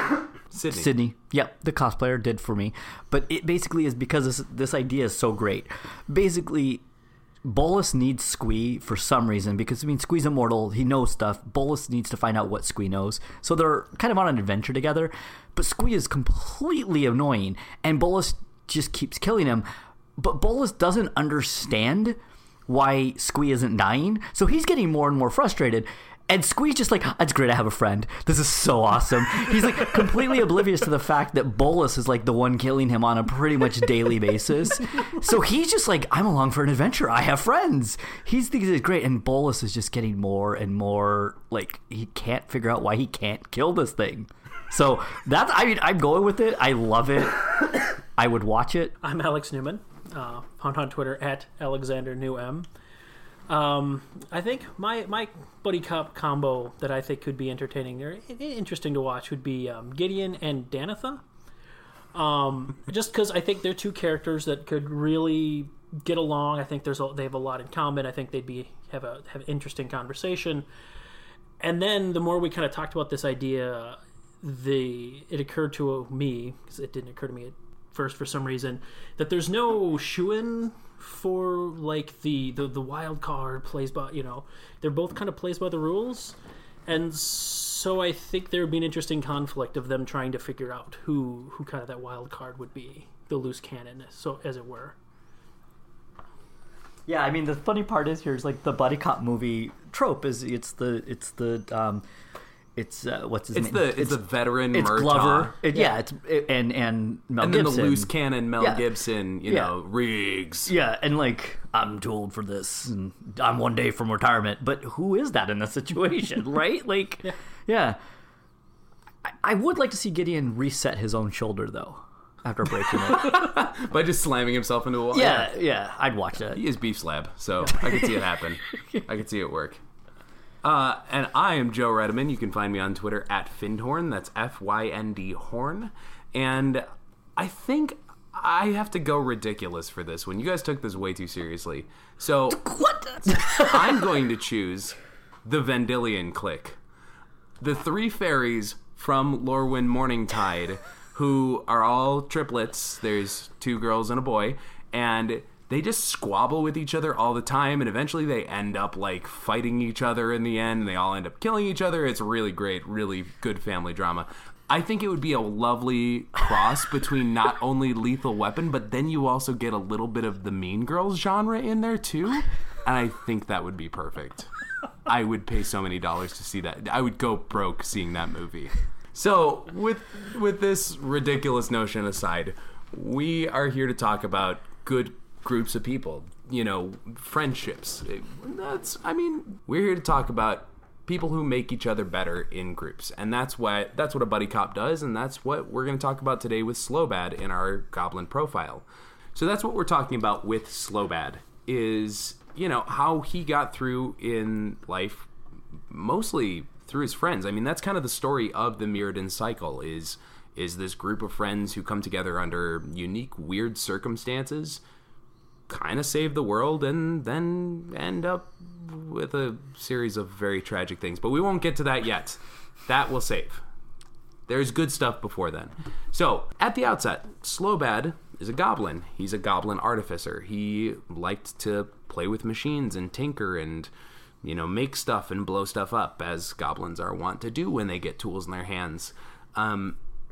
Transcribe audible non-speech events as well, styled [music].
Sydney. Sydney, yep, the cosplayer did for me. But it basically is because this, this idea is so great. Basically, Bolas needs Squee for some reason because I mean Squee's immortal, he knows stuff. Bolas needs to find out what Squee knows. So they're kind of on an adventure together. But Squee is completely annoying and Bolas just keeps killing him. But Bolas doesn't understand why Squee isn't dying. So he's getting more and more frustrated. And Squee's just like, it's great I have a friend. This is so awesome. He's like completely oblivious to the fact that Bolas is like the one killing him on a pretty much daily basis. So he's just like, I'm along for an adventure. I have friends. He's thinking it's great. And Bolas is just getting more and more like, he can't figure out why he can't kill this thing. So that's, I mean, I'm going with it. I love it. I would watch it. I'm Alex Newman, uh, found on Twitter at Alexander New M. Um, I think my my buddy cop combo that I think could be entertaining or interesting to watch would be um, Gideon and Danitha. Um, just because I think they're two characters that could really get along. I think there's a, they have a lot in common. I think they'd be have a have interesting conversation. And then the more we kind of talked about this idea, the it occurred to me because it didn't occur to me at first for some reason that there's no shoe-in for like the, the the wild card plays by you know they're both kind of plays by the rules. And so i think there would be an interesting conflict of them trying to figure out who who kind of that wild card would be the loose cannon so as it were. Yeah, I mean the funny part is here is like the buddy cop movie trope is it's the it's the um it's uh, what's his It's name? the it's, the veteran it's Murtaugh. Glover. It- yeah. it's it, and and Mel and then the loose cannon Mel Yeah. Gibson, you Yeah. know, Riggs. Yeah, and like I'm too old for this, and I'm one day from retirement. But who is that in this situation, [laughs] right? Like, yeah. I, I would like to see Gideon reset his own shoulder though after breaking it. [laughs] By just slamming himself into a wall. yeah, yeah, I'd watch that. He is beef slab, so I could see it happen. [laughs] I could see it work. Uh, and I am Joe Redeman. You can find me on Twitter at Fyndhorn. That's F Y N D Horn. And I think I have to go ridiculous for this one. You guys took this way too seriously. So [laughs] What? [laughs] I'm going to choose the Vendilion clique. The three fairies from Lorwyn Morningtide, who are all triplets. There's two girls and a boy, and they just squabble with each other all the time, and eventually they end up like fighting each other in the end, and they all end up killing each other. It's really great, really good family drama. I think it would be a lovely cross [laughs] between not only Lethal Weapon, but then you also get a little bit of the Mean Girls genre in there too. And I think that would be perfect. I would pay so many dollars to see that. I would go broke seeing that movie. So, with with this ridiculous notion aside, we are here to talk about good groups of people. You know, friendships. That's I mean, we're here to talk about people who make each other better in groups. And that's what that's what a buddy cop does and that's what we're going to talk about today with Slobad in our goblin profile. So that's what we're talking about with Slobad is, you know, how he got through in life mostly through his friends. I mean, that's kind of the story of the Mirrodin cycle is is this group of friends who come together under unique weird circumstances, kind of save the world and then end up with a series of very tragic things. But we won't get to that yet. That will save. There's good stuff before then. So, at the outset, Slobad is a goblin. He's a goblin artificer. He liked to play with machines and tinker and, you know, make stuff and blow stuff up, as goblins are wont to do when they get tools in their hands. Um,